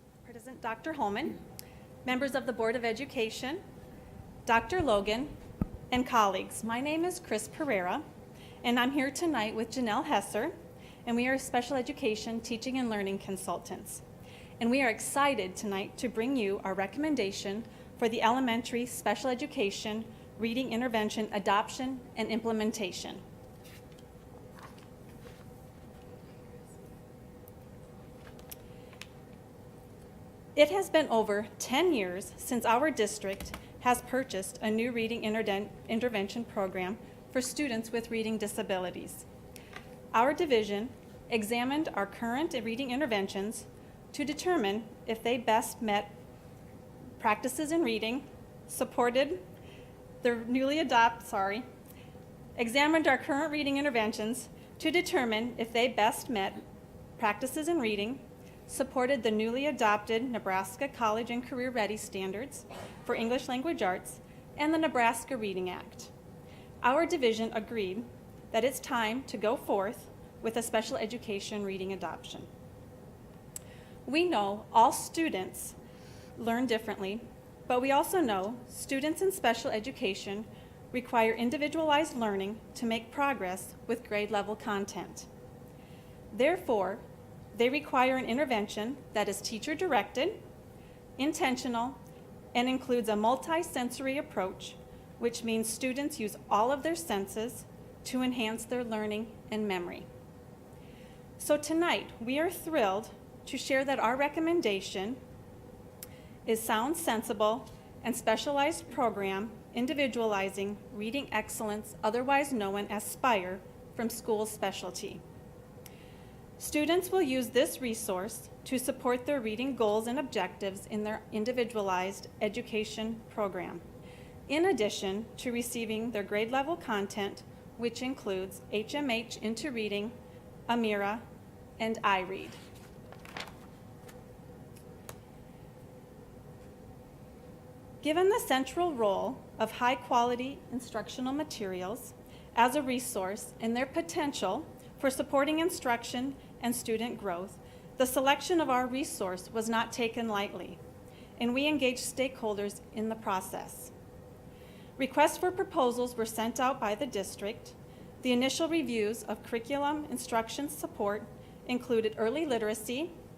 President Dr. Holman, members of the Board of Education, Dr. Logan, and colleagues. My name is Chris Pereira, and I'm here tonight with Janelle Hesser, and we are special education teaching and learning consultants. And we are excited tonight to bring you our recommendation for the elementary special education reading intervention adoption and implementation. It has been over 10 years since our district has purchased a new reading interden- intervention program for students with reading disabilities. Our division examined our current reading interventions to determine if they best met practices in reading, supported the newly adopt, sorry, examined our current reading interventions to determine if they best met practices in reading, supported the newly adopted Nebraska College and Career Ready standards for English language arts, and the Nebraska Reading Act. Our division agreed that it's time to go forth with a special education reading adoption. We know all students learn differently, but we also know students in special education require individualized learning to make progress with grade level content. Therefore, they require an intervention that is teacher directed, intentional, and includes a multisensory approach, which means students use all of their senses to enhance their learning and memory. So tonight, we are thrilled to share that our recommendation is sound, sensible, and specialized program individualizing reading excellence, otherwise known as SPIRE, from school specialty. Students will use this resource to support their reading goals and objectives in their individualized education program, in addition to receiving their grade level content, which includes HMH Into Reading, Amira, and iRead. Given the central role of high quality instructional materials as a resource and their potential for supporting instruction and student growth, the selection of our resource was not taken lightly, and we engaged stakeholders in the process. Requests for proposals were sent out by the district. The initial reviews of curriculum instruction support included early literacy,